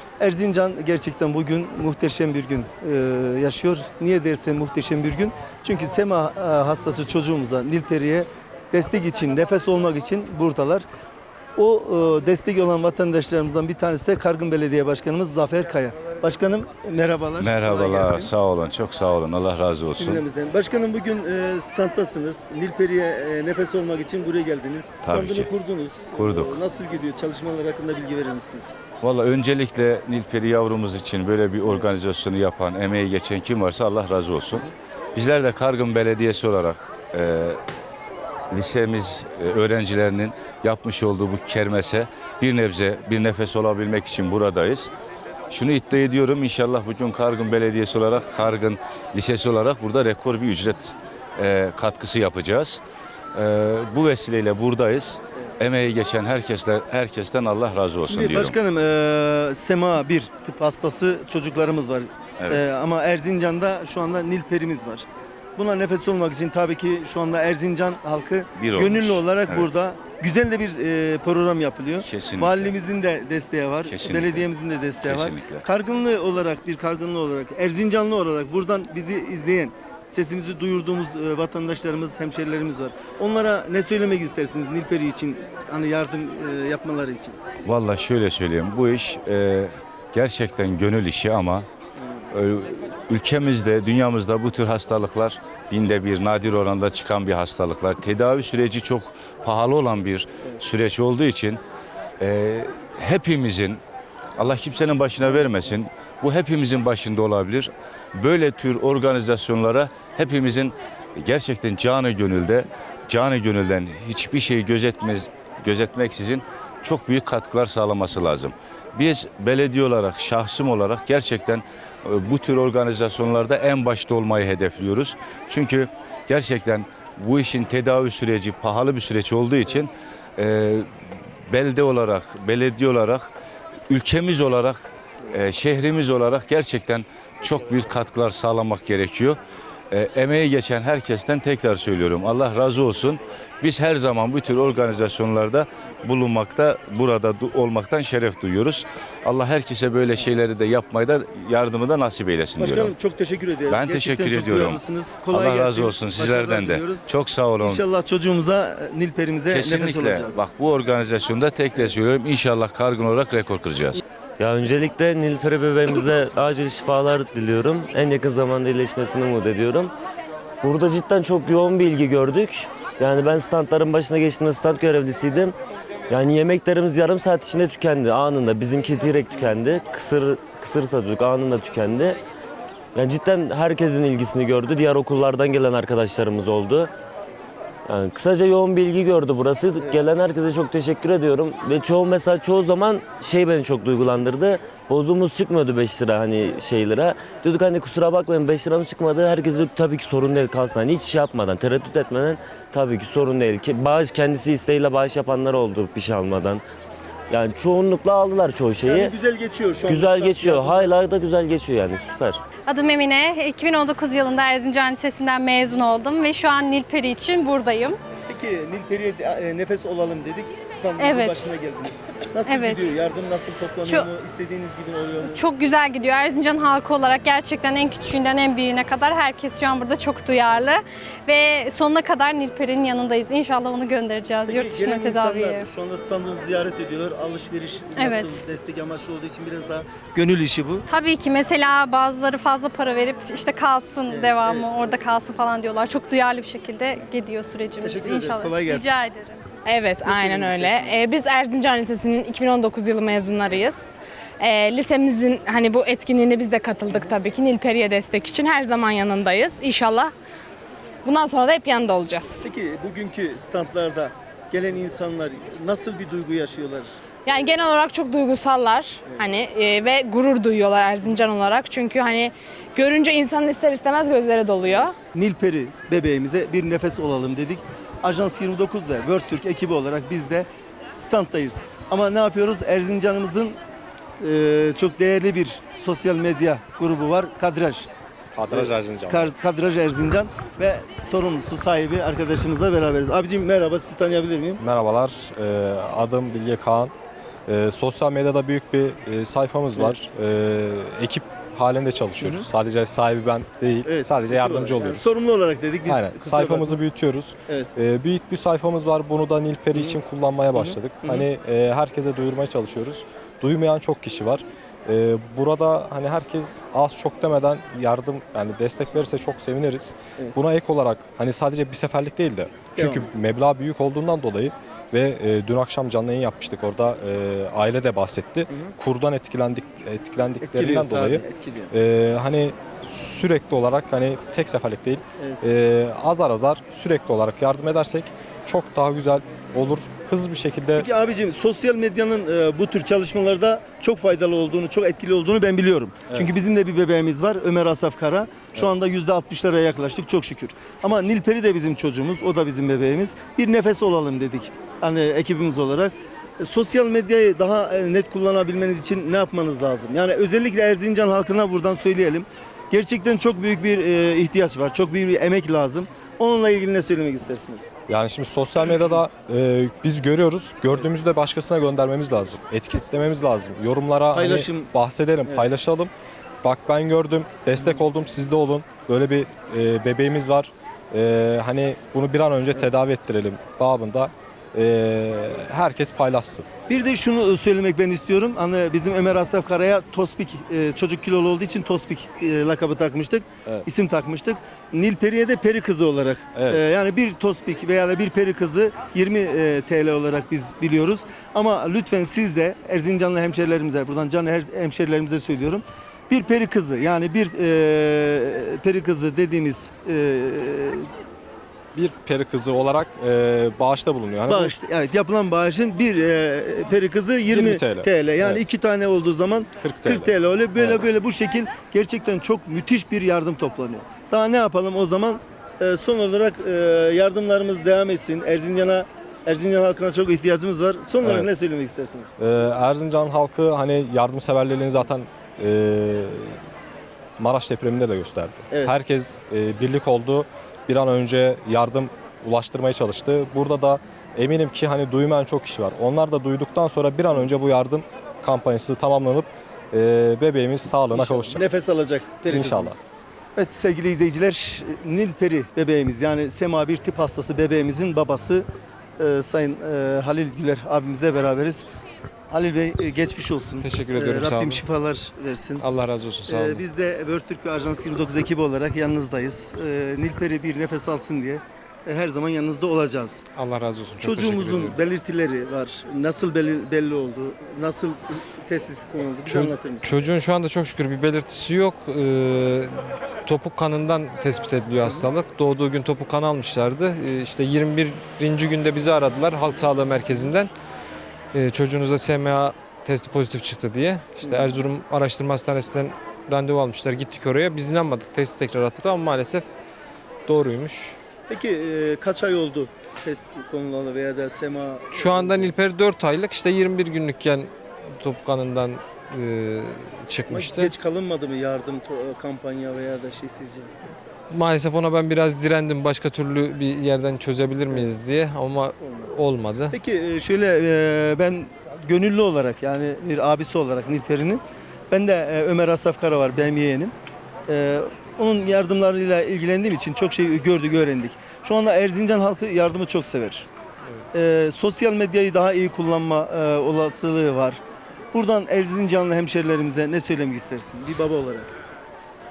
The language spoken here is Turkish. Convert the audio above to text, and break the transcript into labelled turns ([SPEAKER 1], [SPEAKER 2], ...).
[SPEAKER 1] Erzincan gerçekten bugün muhteşem bir gün e, yaşıyor. Niye dersen muhteşem bir gün? Çünkü Sema e, hastası çocuğumuza Nilperi'ye destek için, nefes olmak için buradalar. O e, destek olan vatandaşlarımızdan bir tanesi de Kargın Belediye Başkanımız Zafer Kaya. Başkanım merhabalar.
[SPEAKER 2] Merhabalar, sağ olun, çok sağ olun. Allah razı olsun.
[SPEAKER 1] Cümlemizden. Başkanım bugün e, standtasınız. Nilperi'ye e, nefes olmak için buraya geldiniz.
[SPEAKER 2] Tabii
[SPEAKER 1] Standını
[SPEAKER 2] ki.
[SPEAKER 1] kurdunuz.
[SPEAKER 2] Kurduk.
[SPEAKER 1] E, nasıl gidiyor? Çalışmalar hakkında bilgi verir misiniz?
[SPEAKER 2] Valla öncelikle Nilperi yavrumuz için böyle bir organizasyonu yapan, emeği geçen kim varsa Allah razı olsun. Bizler de Kargın Belediyesi olarak e, lisemiz e, öğrencilerinin yapmış olduğu bu kermese bir nebze, bir nefes olabilmek için buradayız. Şunu iddia ediyorum inşallah bugün Kargın Belediyesi olarak, Kargın Lisesi olarak burada rekor bir ücret e, katkısı yapacağız. E, bu vesileyle buradayız. Emeği geçen herkesler, herkesten Allah razı olsun
[SPEAKER 1] Şimdi
[SPEAKER 2] diyorum.
[SPEAKER 1] başkanım e, Sema bir tıp hastası çocuklarımız var.
[SPEAKER 2] Evet.
[SPEAKER 1] E, ama Erzincan'da şu anda Nilperi'miz var. Buna nefes olmak için tabii ki şu anda Erzincan halkı
[SPEAKER 2] Bir olmuş.
[SPEAKER 1] gönüllü olarak
[SPEAKER 2] Evet.
[SPEAKER 1] burada güzel de bir e, program yapılıyor.
[SPEAKER 2] Kesinlikle.
[SPEAKER 1] Mahallemizin de desteği var.
[SPEAKER 2] Kesinlikle.
[SPEAKER 1] Belediyemizin de desteği
[SPEAKER 2] Kesinlikle.
[SPEAKER 1] var. Kargınlı olarak bir kargınlı olarak Erzincanlı olarak buradan bizi izleyen sesimizi duyurduğumuz e, vatandaşlarımız, hemşerilerimiz var. Onlara ne söylemek istersiniz Nilperi için? Hani yardım e, yapmaları için.
[SPEAKER 2] Vallahi şöyle söyleyeyim. Bu iş e, gerçekten gönül işi ama e, ülkemizde, dünyamızda bu tür hastalıklar binde bir nadir oranda çıkan bir hastalıklar. Tedavi süreci çok pahalı olan bir süreç olduğu için e, hepimizin Allah kimsenin başına vermesin. Bu hepimizin başında olabilir. Böyle tür organizasyonlara hepimizin gerçekten canı gönülde, canı gönülden hiçbir şeyi gözetmez, gözetmeksizin çok büyük katkılar sağlaması lazım. Biz belediye olarak, şahsım olarak gerçekten e, bu tür organizasyonlarda en başta olmayı hedefliyoruz. Çünkü gerçekten bu işin tedavi süreci pahalı bir süreç olduğu için e, belde olarak, belediye olarak, ülkemiz olarak, e, şehrimiz olarak gerçekten çok büyük katkılar sağlamak gerekiyor. E, emeği geçen herkesten tekrar söylüyorum. Allah razı olsun. Biz her zaman bu tür organizasyonlarda bulunmakta, burada olmaktan şeref duyuyoruz. Allah herkese böyle şeyleri de yapmayı da yardımı da nasip eylesin
[SPEAKER 1] Başkanım
[SPEAKER 2] diyorum.
[SPEAKER 1] çok teşekkür ederim.
[SPEAKER 2] Ben
[SPEAKER 1] Gerçekten
[SPEAKER 2] teşekkür ediyorum.
[SPEAKER 1] Kolay
[SPEAKER 2] Allah
[SPEAKER 1] gelsin.
[SPEAKER 2] razı olsun sizlerden de.
[SPEAKER 1] diliyoruz.
[SPEAKER 2] Çok sağ olun.
[SPEAKER 1] İnşallah çocuğumuza, e, Nilperimize nefes
[SPEAKER 2] Kesinlikle.
[SPEAKER 1] olacağız.
[SPEAKER 2] Bak bu organizasyonda tekrar söylüyorum. İnşallah kargın olarak rekor kıracağız.
[SPEAKER 3] Ya öncelikle Nilperi bebeğimize acil şifalar diliyorum. En yakın zamanda iyileşmesini umut ediyorum. Burada cidden çok yoğun bir ilgi gördük. Yani ben standların başına geçtiğimde stand görevlisiydim. Yani yemeklerimiz yarım saat içinde tükendi anında. Bizimki direkt tükendi. Kısır, kısır satıyorduk anında tükendi. Yani cidden herkesin ilgisini gördü. Diğer okullardan gelen arkadaşlarımız oldu. Yani kısaca yoğun bir ilgi gördü burası. Gelen herkese çok teşekkür ediyorum. Ve çoğu mesela çoğu zaman şey beni çok duygulandırdı. Bozduğumuz çıkmıyordu 5 lira hani şey lira. Diyorduk hani kusura bakmayın 5 liramız çıkmadı. Herkes diyor tabii ki sorun değil kalsın. Hani hiç şey yapmadan, tereddüt etmeden tabii ki sorun değil. Ki bağış kendisi isteğiyle bağış yapanlar oldu bir şey almadan. Yani çoğunlukla aldılar çoğu şeyi.
[SPEAKER 1] Yani güzel geçiyor şu an.
[SPEAKER 3] güzel geçiyor. Hala da güzel geçiyor yani süper.
[SPEAKER 4] Adım Emine. 2019 yılında Erzincan Lisesi'nden mezun oldum ve şu an Nilperi için buradayım.
[SPEAKER 1] Peki Nilperi'ye e, nefes olalım dedik. Standımızın
[SPEAKER 4] Evet.
[SPEAKER 1] başına geldiniz. Nasıl
[SPEAKER 4] Evet.
[SPEAKER 1] gidiyor? Yardım nasıl toplanıyor
[SPEAKER 4] Çok-
[SPEAKER 1] mu? İstediğiniz gibi oluyor mu?
[SPEAKER 4] Çok güzel gidiyor. Erzincan halkı olarak gerçekten en küçüğünden en büyüğüne kadar herkes şu an burada çok duyarlı. Ve sonuna kadar Nilperi'nin yanındayız. İnşallah onu göndereceğiz
[SPEAKER 1] Peki,
[SPEAKER 4] yurt dışına
[SPEAKER 1] gelen
[SPEAKER 4] tedaviye.
[SPEAKER 1] Şu anda standınızı ziyaret ediyorlar. Alışveriş nasıl
[SPEAKER 4] Evet.
[SPEAKER 1] destek amaçlı olduğu için biraz daha gönül işi bu.
[SPEAKER 4] Tabii ki mesela bazıları fazla para verip işte kalsın devamı orada kalsın falan diyorlar. Çok duyarlı bir şekilde gidiyor sürecimiz
[SPEAKER 1] Teşekkür ederiz.
[SPEAKER 4] inşallah.
[SPEAKER 1] Kolay gelsin.
[SPEAKER 4] Rica ederim.
[SPEAKER 5] Evet, aynen öyle. Ee, biz Erzincan Lisesi'nin 2019 yılı mezunlarıyız. Ee, lisemizin hani bu etkinliğine biz de katıldık tabii ki. Nilperi'ye destek için her zaman yanındayız. İnşallah bundan sonra da hep yanında olacağız.
[SPEAKER 1] Peki bugünkü standlarda gelen insanlar nasıl bir duygu yaşıyorlar?
[SPEAKER 5] Yani genel olarak çok duygusallar. Hani e, ve gurur duyuyorlar Erzincan olarak. Çünkü hani görünce insanın ister istemez gözleri doluyor.
[SPEAKER 1] Nilperi bebeğimize bir nefes olalım dedik. Ajans 29 ve World Türk ekibi olarak biz de standdayız. Ama ne yapıyoruz? Erzincan'ımızın e, çok değerli bir sosyal medya grubu var. Kadraj.
[SPEAKER 6] Kadraj Erzincan.
[SPEAKER 1] Kar- Kadraj Erzincan ve sorumlusu sahibi arkadaşımızla beraberiz. Abicim merhaba sizi tanıyabilir miyim?
[SPEAKER 6] Merhabalar, e, adım Bilge Kaan. E, sosyal medyada büyük bir e, sayfamız var. E, ekip halinde çalışıyoruz.
[SPEAKER 1] Hı hı.
[SPEAKER 6] Sadece sahibi ben değil, sadece yardımcı
[SPEAKER 1] Yani
[SPEAKER 6] oluyoruz.
[SPEAKER 1] sorumlu olarak dedik biz.
[SPEAKER 6] Aynen. Sayfamızı
[SPEAKER 1] bakma.
[SPEAKER 6] büyütüyoruz.
[SPEAKER 1] Evet.
[SPEAKER 6] E, büyük bir sayfamız var. Bunu da Nilperi için kullanmaya başladık.
[SPEAKER 1] Hı hı.
[SPEAKER 6] Hani e, herkese duyurmaya çalışıyoruz. Duymayan çok kişi var. E, burada hani herkes az çok demeden yardım yani destek verirse çok seviniriz.
[SPEAKER 1] Evet.
[SPEAKER 6] Buna ek olarak hani sadece bir seferlik değil de çünkü meblağ büyük olduğundan dolayı ve e, dün akşam canlı yayın yapmıştık. Orada e, aile de bahsetti. Kurdan etkilendik etkilendiklerinden
[SPEAKER 1] Etkiliyor,
[SPEAKER 6] dolayı
[SPEAKER 1] tabii,
[SPEAKER 6] e, hani sürekli olarak hani tek seferlik değil
[SPEAKER 1] Evet.
[SPEAKER 6] e, azar azar sürekli olarak yardım edersek çok daha güzel olur. Hızlı bir şekilde
[SPEAKER 1] Peki abicim sosyal medyanın e, bu tür çalışmalarda çok faydalı olduğunu, çok etkili olduğunu ben biliyorum.
[SPEAKER 6] Evet.
[SPEAKER 1] Çünkü bizim de bir bebeğimiz var Ömer Asaf Kara. Şu anda %60'lara yaklaştık çok şükür. Ama Nilperi de bizim çocuğumuz, o da bizim bebeğimiz. Bir nefes olalım dedik hani ekibimiz olarak. E, Sosyal medyayı daha e, net kullanabilmeniz için ne yapmanız lazım? Yani özellikle Erzincan halkına buradan söyleyelim. Gerçekten çok büyük bir e, ihtiyaç var, çok büyük bir emek lazım. Onunla ilgili ne söylemek istersiniz?
[SPEAKER 6] Yani şimdi sosyal medyada e, biz görüyoruz. Gördüğümüzü de başkasına göndermemiz lazım. Etiketlememiz lazım. Yorumlara
[SPEAKER 1] Paylaşım.
[SPEAKER 6] hani bahsedelim,
[SPEAKER 1] Evet.
[SPEAKER 6] paylaşalım. Bak ben gördüm, destek oldum, siz de olun. Böyle bir e, bebeğimiz var. E, hani bunu bir an önce tedavi ettirelim babında. E, herkes paylaşsın.
[SPEAKER 1] Bir de şunu söylemek ben istiyorum. Hani bizim Ömer Asaf Kara'ya Tospik e, çocuk kilolu olduğu için Tospik e, lakabı takmıştık.
[SPEAKER 6] Evet.
[SPEAKER 1] isim takmıştık. Nilperi'ye de peri kızı olarak.
[SPEAKER 6] Evet.
[SPEAKER 1] E, yani bir Tospik veya da bir peri kızı 20 e, TL olarak biz biliyoruz. Ama lütfen siz de Erzincanlı hemşerilerimize, buradan can her hemşerilerimize söylüyorum. Bir peri kızı yani bir e, peri kızı dediğimiz e,
[SPEAKER 6] Bir peri kızı olarak e, bağışta bulunuyor. Hani bu-
[SPEAKER 1] bağış, evet yapılan bağışın bir e, peri kızı 20,
[SPEAKER 6] 20
[SPEAKER 1] TL.
[SPEAKER 6] TL.
[SPEAKER 1] Yani
[SPEAKER 6] Evet.
[SPEAKER 1] iki tane olduğu zaman
[SPEAKER 6] 40 TL.
[SPEAKER 1] 40 TL öyle böyle
[SPEAKER 6] Evet.
[SPEAKER 1] böyle bu şekil gerçekten çok müthiş bir yardım toplanıyor. Daha ne yapalım o zaman? E, son olarak e, yardımlarımız devam etsin. Erzincan'a Erzincan halkına çok ihtiyacımız var. Son olarak
[SPEAKER 6] Evet.
[SPEAKER 1] ne söylemek istersiniz?
[SPEAKER 6] Ee, Erzincan halkı hani yardımseverliğini zaten e, Maraş depreminde de gösterdi.
[SPEAKER 1] Evet.
[SPEAKER 6] Herkes e, birlik oldu. Bir an önce yardım ulaştırmaya çalıştı. Burada da eminim ki hani duymayan çok kişi var. Onlar da duyduktan sonra bir an önce bu yardım kampanyası tamamlanıp e, bebeğimiz sağlığına
[SPEAKER 1] İnşallah.
[SPEAKER 6] kavuşacak.
[SPEAKER 1] Nefes alacak peri
[SPEAKER 6] İnşallah.
[SPEAKER 1] kızımız. Evet sevgili izleyiciler, Nilperi bebeğimiz yani Sema bir tip hastası bebeğimizin babası e, Sayın e, Halil Güler abimizle beraberiz. Halil Bey e, geçmiş olsun.
[SPEAKER 7] Teşekkür
[SPEAKER 1] E,
[SPEAKER 7] sağ
[SPEAKER 1] Rabbim
[SPEAKER 7] olun.
[SPEAKER 1] şifalar versin.
[SPEAKER 7] Allah razı olsun sağ
[SPEAKER 1] Ee,
[SPEAKER 7] olun.
[SPEAKER 1] biz de World Türk ve Ajans 29 ekibi olarak yanınızdayız. Nilperi bir nefes alsın diye e, her zaman yanınızda olacağız.
[SPEAKER 7] Allah razı olsun. Çok
[SPEAKER 1] Çocuğumuzun belirtileri var. Nasıl belli, belli oldu? Nasıl tesis konuldu? Bize anlatır mısın?
[SPEAKER 7] Çocuğun şu anda çok şükür bir belirtisi yok. Ee, topuk kanından tespit ediliyor hastalık. Doğduğu gün topuk kan almışlardı. Ee, işte 21. günde bizi aradılar halk sağlığı merkezinden. Ee, çocuğunuzda SMA testi pozitif çıktı diye. İşte Erzurum Araştırma Hastanesi'nden randevu almışlar. Gittik oraya. Biz inanmadık. Testi tekrar attılar ama maalesef doğruymuş.
[SPEAKER 1] Peki e, kaç ay oldu test konulalı veya da SEMA?
[SPEAKER 7] Şu anda Nilper 4 aylık işte 21 günlükken topuk kanından e, çıkmıştı.
[SPEAKER 1] Geç kalınmadı mı yardım to- kampanya veya da şey sizce?
[SPEAKER 7] Maalesef ona ben biraz direndim başka türlü bir yerden çözebilir miyiz diye ama olmadı.
[SPEAKER 1] Peki e, şöyle e, ben gönüllü olarak yani bir abisi olarak Nilperi'nin ben de e, Ömer Asaf Kara var benim yeğenim. E, Onun yardımlarıyla ilgilendiğim için çok şey gördük öğrendik. Şu anda Erzincan halkı yardımı çok sever. E, sosyal medyayı daha iyi kullanma e, olasılığı var. Buradan Erzincanlı hemşerilerimize ne söylemek istersin bir baba olarak?